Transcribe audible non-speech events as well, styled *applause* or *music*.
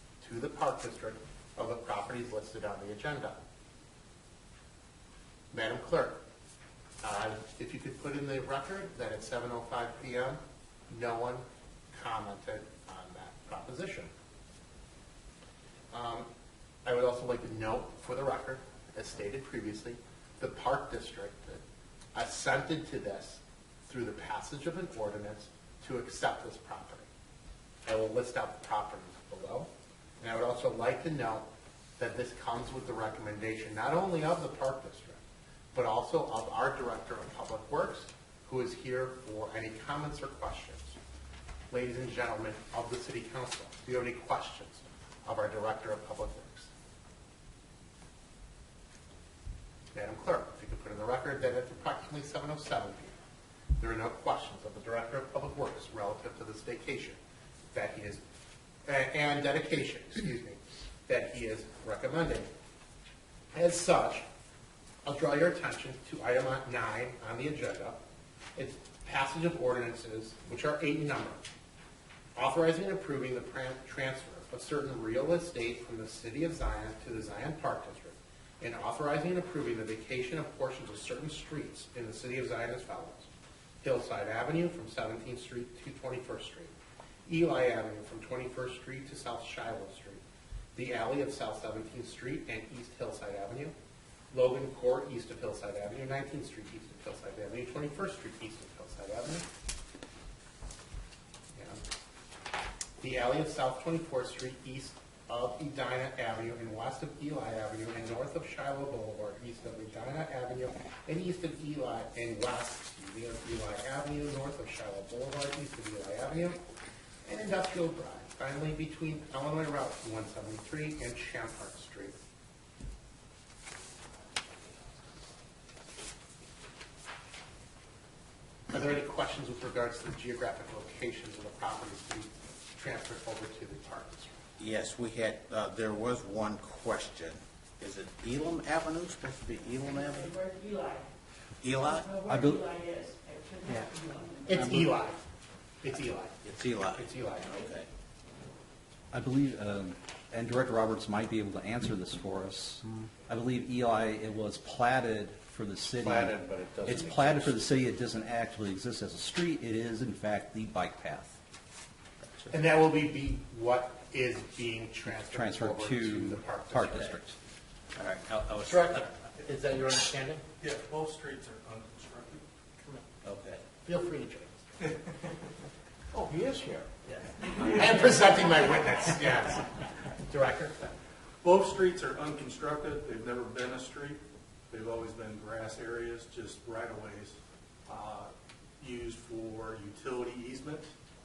to the Park District of the properties listed on the agenda. Madam Clerk, uh, if you could put in the record that at 7:05 PM, no one commented on that proposition. Um, I would also like to note for the record, as stated previously, the Park District assented to this through the passage of an ordinance to accept this property. I will list out the properties below. And I would also like to note that this comes with the recommendation not only of the Park District, but also of our Director of Public Works, who is here for any comments or questions. Ladies and gentlemen of the City Council, do you have any questions of our Director of Public Works? Madam Clerk, if you could put in the record that it's approximately 7:07 p.m. There are no questions of the Director of Public Works relative to this vacation that he is, a- and dedication, excuse me, that he is recommending. As such, I'll draw your attention to item nine on the agenda. It's passage of ordinances, which are eight in number, authorizing and approving the pran- transfer of certain real estate from the city of Zion to the Zion Park District, and authorizing and approving the vacation of portions of certain streets in the city of Zion as follows. Hillside Avenue from 17th Street to 21st Street, Eli Avenue from 21st Street to South Shiloh Street, the alley of South 17th Street and East Hillside Avenue, Logan Court east of Hillside Avenue, 19th Street east of Hillside Avenue, 21st Street east of Hillside Avenue, and the alley of South 24th Street east of Edina Avenue and west of Eli Avenue and north of Shiloh Boulevard, east of Edina Avenue and east of Eli, and west, excuse me, of Eli Avenue, north of Shiloh Boulevard, east of Eli Avenue, and Industrial Drive, finally between Illinois Route 173 and Champart Street. Are there any questions with regards to the geographic locations of the properties to be transferred over to the park district? Yes, we had, uh, there was one question. Is it Elam Avenue, supposed to be Elam Avenue? Where's Eli? Eli? No, I where bel- Eli is. It should not be Eli. It's Eli. It's Eli. It's Eli. It's Eli. Okay. I believe, um, and Director Roberts might be able to answer this for us. I believe Eli, it was platted for the city. Platted, but it doesn't It's platted for the exist. city, it doesn't actually exist as a street, it is in fact the bike path. And that will be, be what is being transferred Transferred over to to the park district. Park District. All right, I- I was. Director, is that your understanding? Yeah, both streets are unconstructed. Okay. Feel free to join us. *laughs* Oh, he is here. I am presenting my witness, yes. Director? Both streets are unconstructed, they've never been a street, they've always been grass areas, just right-of-ways, uh, used for utility easement